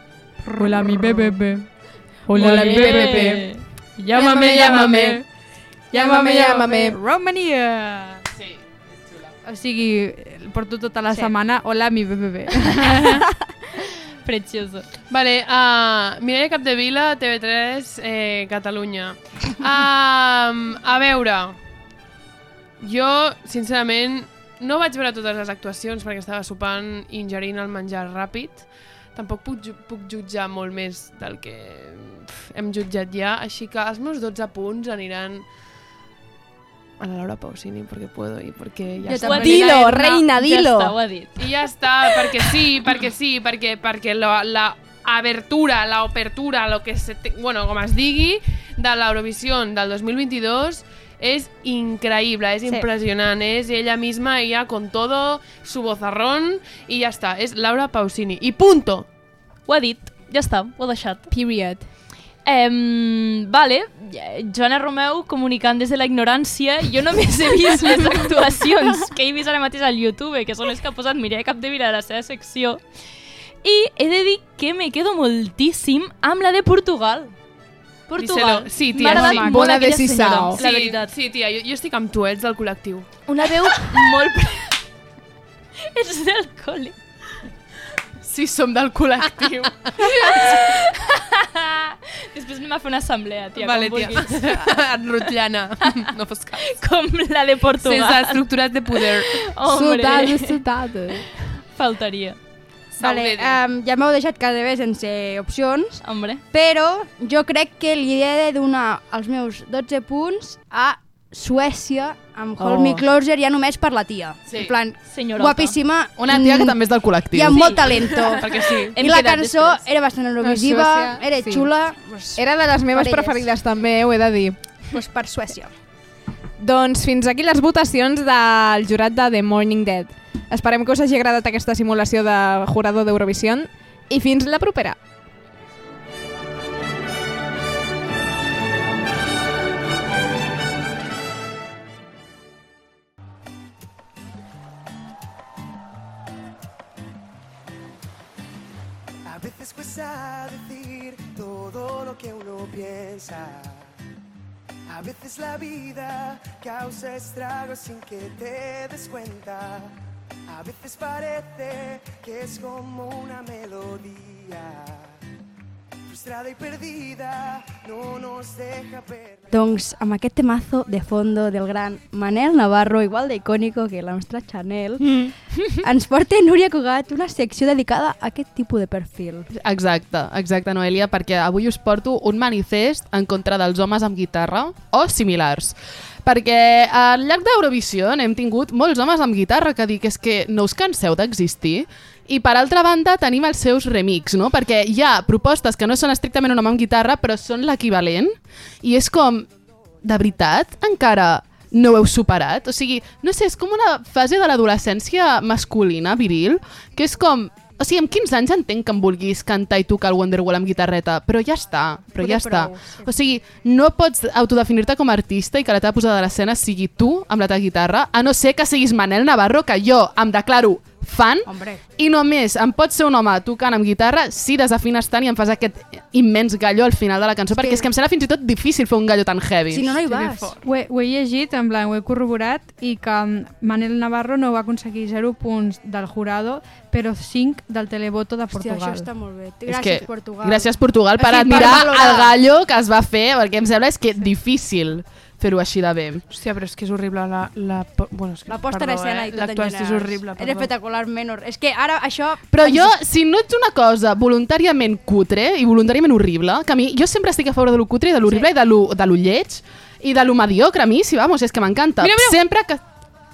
Hola, mi bebé. Hola, mi bebé. Llámame, llámame. Llámame, llámame. Llámame. Romania. Sí, o sigui, porto tota la Sí. setmana Hola, mi bebé. Precioso. Vale, uh, Mireia Capdevila, TV3, eh, Catalunya. Um, a veure, jo, sincerament, no vaig veure totes les actuacions perquè estava sopant i ingerint el menjar ràpid. Tampoc puc, ju- puc jutjar molt més del que pf, hem jutjat ja, així que els meus 12 punts aniran a la Laura Pausini, perquè puedo i perquè ja Jo està. també. Dilo, reina, dilo. Ja està, ho ha dit. I ja està, perquè sí, perquè sí, perquè, perquè la, la abertura, la opertura, lo que se te, bueno, com es digui, de l'Eurovisió del 2022 és increïble, és Sí. impressionant, és ella misma, ella con todo, su vozarrón, i ja està, és Laura Pausini. I punto! Ho ha dit, ja està, ho ha deixat. Period. Um, vale, eh, Joana Romeu comunicant des de la ignorància. Jo només he vist les actuacions que he vist ara mateix al YouTube, que són les que ha posat Mireia Capdevila a la seva secció. I he de dir que me quedo moltíssim amb la de Portugal. Portugal. Díselo. Sí, M'ha tia, agradat sí. molt aquella senyora, Sí, La veritat. Sí, tia, jo, jo estic amb tu, ets del col·lectiu. Una veu molt... pre- Ets del col·le. si som del col·lectiu. Després anem a fer una assemblea, tia, Vale, com tia. vulguis. Rutllana. No fos cas. Com la de Portugal. Sense estructures de poder. Hombre. Soldado, soldado. Faltaria. Vale, um, ja m'heu deixat gairebé sense opcions. Hombre. Però jo crec que li he de donar els meus 12 punts a Suècia amb Hold Oh. Me Closer ja només per la tia. Sí, En plan, senyorota. guapíssima. Una tia que mm, també és del col·lectiu. Hi ha molt talento. Perquè sí. I la cançó era bastant eurovisiva, Suècia, era sí. xula... Era de les meves per elles. preferides també, ho he de dir. Doncs per Suècia. Doncs fins aquí les votacions del jurat de The Morning Dead. Esperem que us hagi agradat aquesta simulació de jurador d'Eurovisió i fins la propera. A veces cuesta decir todo lo que uno piensa. A veces la vida causa estragos sin que te des cuenta. A veces parece que es como una melodía. Frustrada y perdida, no nos deja ver. Doncs amb aquest temazo de fondo del gran Manel Navarro, igual de icònico que la nostra Chanel, mm. ens porta Núria Cugat una secció dedicada a aquest tipus de perfil. Exacte, exacte, Noelia, perquè avui us porto un manifest en contra dels homes amb guitarra o similars. Perquè al llarg d'Eurovisió hem tingut molts homes amb guitarra que dic és que no us canseu d'existir. I per altra banda tenim els seus remix, no? Perquè hi ha propostes que no són estrictament un home amb guitarra però són l'equivalent i és com, de veritat, encara no ho heu superat? O sigui, no sé, és com una fase de l'adolescència masculina, viril, que és com... O sigui, amb 15 anys entenc que em vulguis cantar i tocar el Wonderwall amb guitarreta, però ja està, però Poder ja està. prou, O sigui, no pots autodefinir-te com a artista i que la teva posada a l'escena sigui tu amb la teva guitarra, a no ser que siguis Manel Navarro, que jo em declaro fan, Hombre. i només em pot ser un home tocant amb guitarra si desafines tant i em fas aquest immens gallo al final de la cançó, perquè és que em serà fins i tot difícil fer un gallo tan heavy. Ho he, ho he llegit, en plan, ho he corroborat, i que mm, Manel Navarro no va aconseguir 0 punts del jurado, però 5 del televoto de Portugal. això està molt bé. Gràcies, és que, Portugal. Gràcies, Portugal, per O sigui, per admirar valorar. el gallo que es va fer, perquè em sembla és que difícil fer-ho així de bé. Hòstia, però és que és horrible la... la po- bueno, és que, La posta en perdó, escena eh? i tot en L'actuació és general. horrible, Era perdó. espectacular, menor. És que ara això... Però jo, si no ets una cosa voluntàriament cutre i voluntàriament horrible, que a mi, jo sempre estic a favor de lo cutre i de lo horrible sí. i de lo, de lo lleig i de lo mediocre, a mi, sí, vamos, és que m'encanta. Mira, mira. Sempre que...